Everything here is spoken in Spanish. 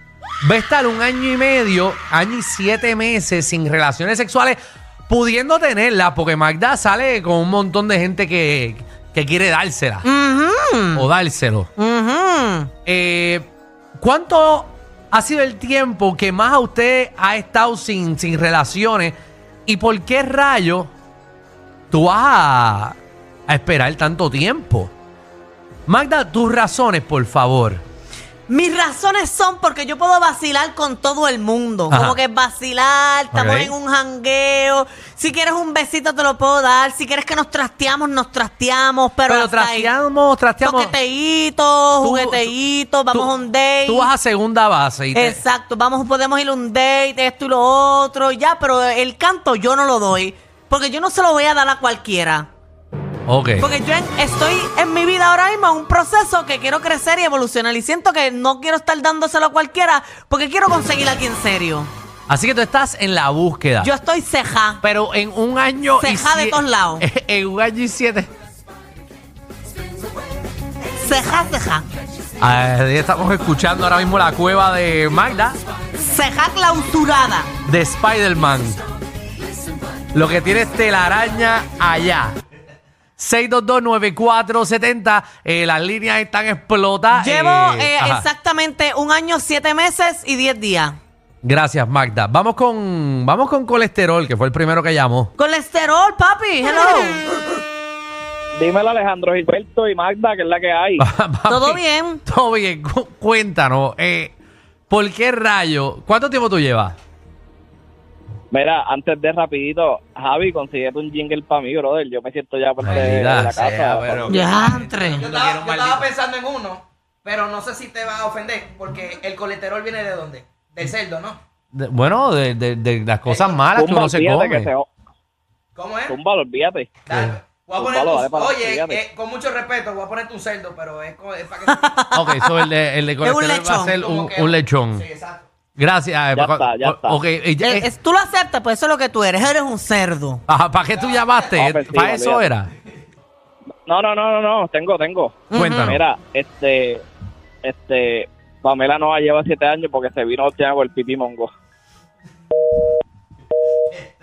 va a estar un año y medio, año y siete meses sin relaciones sexuales, pudiendo tenerla? Porque Magda sale con un montón de gente que, que quiere dársela Ujú, o dárselo. ujú. Eh, ¿Cuánto ha sido el tiempo que más a usted ha estado sin, sin relaciones? ¿Y por qué rayo tú vas a, a esperar tanto tiempo? Magda, tus razones, por favor. Mis razones son porque yo puedo vacilar con todo el mundo. Ajá. Como que vacilar, estamos Ok. en un jangueo. Si quieres un besito te lo puedo dar. Si quieres que nos trasteamos, nos trasteamos. Pero, Pero hasta ahí. trasteamos, trasteamos. Toqueteitos, Tú- jugueteitos, vamos tú- a un date. Tú vas a segunda base y te- Exacto, vamos, podemos ir a un date, esto y lo otro, ya, pero el canto yo no lo doy. Porque yo no se lo voy a dar a cualquiera. Ok. Porque yo en- estoy en mi vida ahora mismo en un proceso que quiero crecer y evolucionar. Y siento que no quiero estar dándoselo a cualquiera porque quiero conseguir aquí en serio. Así que tú estás en la búsqueda. Yo estoy ceja. Pero en un año y Ceja de sie- todos lados. En un año y siete. Ceja, ceja. Ahí estamos escuchando ahora mismo la cueva de Magda. Ceja clausurada. de Spider-Man. Lo que tiene es telaraña allá. 6229470. Eh, las líneas están explotadas. Llevo Eh, eh, ajá. exactamente un año, siete meses y diez días. Gracias, Magda. Vamos con, vamos con colesterol, que fue el primero que llamó. Colesterol, papi. Hello. Dímelo Alejandro Gilberto y Magda, que es la que hay. Ah. ¿Todo bien? Todo bien. Cu- Cuéntanos, eh, ¿por qué rayo? ¿Cuánto tiempo tú llevas? Mira, antes de rapidito, Javi, consiguiete un jingle para mí, brother. Yo me siento ya parte de Maldita la casa. sea, pero- Ya, entre. Yo No quiero un estaba, yo estaba maldito. pensando en uno, pero no sé si te va a ofender, porque el colesterol viene de dónde? Del cerdo, ¿no? De- bueno, de, de- de las Eh, cosas malas que Zumba, uno se olvídate come. que se jo- ¿Cómo es? Zúmbalo, olvídate. Dale. Voy a Zúmbalo, poner dale un, para- oye, fíjate. eh, con mucho respeto, voy a ponerte un cerdo, pero es, co- es para que... Ok, so el de, el de colesterol va a lechón. ser como un, que- un lechón. Sí, exacto. Gracias. eh, Ya está, ya está. Ok, eh, ya- Eh, eh, es- tú lo aceptas, pues eso es lo que tú eres. Eres un cerdo. ajá, ¿Para qué tú llamaste? Ah, pues sí, ¿Para eso olvídate. era? No, no, no, no, no, tengo, tengo. Cuéntanos. Mira, este, este, Pamela no lleva siete años porque se vino ya con el pipí mongo.